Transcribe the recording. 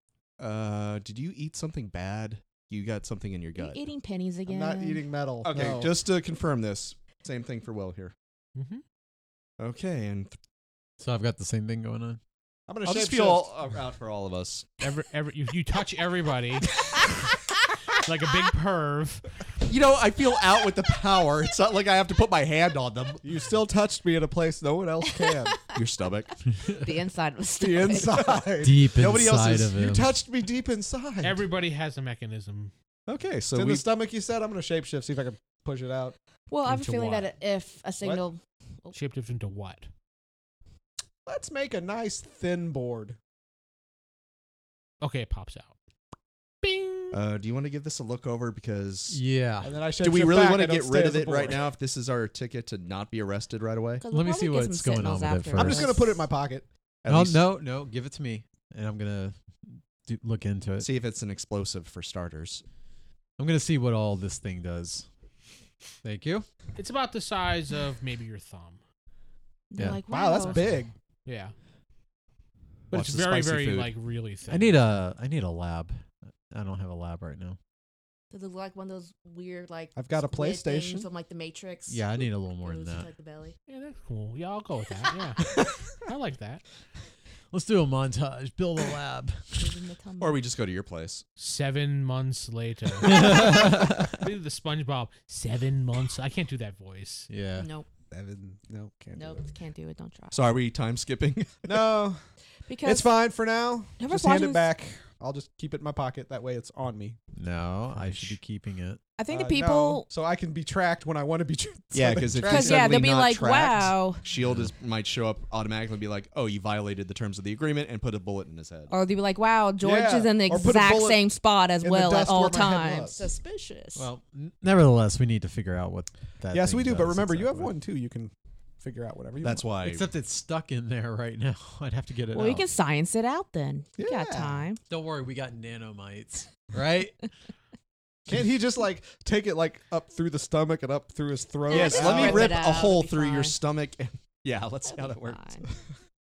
Oh. uh, did you eat something bad? You got something in your gut. eating pennies I'm again. not eating metal. Okay, no. just to confirm this, same thing for Will here. Mm-hmm. Okay, and So I've got the same thing going on. I'm gonna I'll just shape feel all, out for all of us. Every, every, you, you touch everybody like a big perv. You know, I feel out with the power. It's not like I have to put my hand on them. You still touched me in a place no one else can. Your stomach. the inside was the inside. Deep Nobody else inside is- of him. You touched me deep inside. Everybody has a mechanism. Okay, so it's in we the stomach. You said I'm gonna shapeshift. See if I can push it out. Well, I have a Into feeling what? that if a signal, Shaped it into what? Let's make a nice thin board. Okay, it pops out. Bing. uh, do you want to give this a look over because yeah. And then I shapeshift. do we really want to get rid of it right now if this is our ticket to not be arrested right away? 'cause Let me probably see get what's some going on signals with it after first. I'm just gonna this. put it in my pocket. At oh least no, no, give it to me, and I'm gonna do, look into it. See if it's an explosive for starters. I'm gonna see what all this thing does. Thank you. It's about the size of maybe your thumb. They're Yeah. Like, wow, Wow, that's big. Yeah. But Watch it's the very, spicy very food. like really thin. I need a I need a lab. I don't have a lab right now. Does it look like one of those weird like? I've got a squid things PlayStation. from like the Matrix. Yeah, I need a little more than It was that. like the belly. Yeah, that's cool. Yeah, I'll go with that. Yeah, I like that. Let's do a montage. Build a lab. It was in the tummy. Or we just go to your place. Seven months later, We did the SpongeBob. Seven months. I can't do that voice. yeah. Nope, Seven. No, can't. do nope, it. can't do it. Don't try. So are we time skipping? No, Because it's fine for now. I was Just hand it watching- back. I'll just keep it in my pocket. That way, it's on me. No, I should be keeping it. I think Uh, the people, no, so I can be tracked when I want to be tra- Yeah, so 'cause if they track you because yeah, suddenly they'll be not like, tracked. wow, Shield is might show up automatically and be like, "Oh, you violated the terms of the agreement," and put a bullet in his head. or they'll be like, wow, George Yeah, is in the or put a exact bullet same spot as in the well at dust all where my head times. was. Suspicious. Well, n- nevertheless, we need to figure out what that. Yes, thing we do. But does remember, you have exactly. one too. You can figure out whatever you That's why. Except it's stuck in there right now. I'd have to get it well, out. you can science it out then. You got Yeah. time. Don't worry, we got nanomites, right? want. Can't he just like take it like up through the stomach and up through his throat? yes, just and let me out? rip it rip out, a hole it'll be through your fine. stomach. and- yeah, let's see how That'll that be works. fine.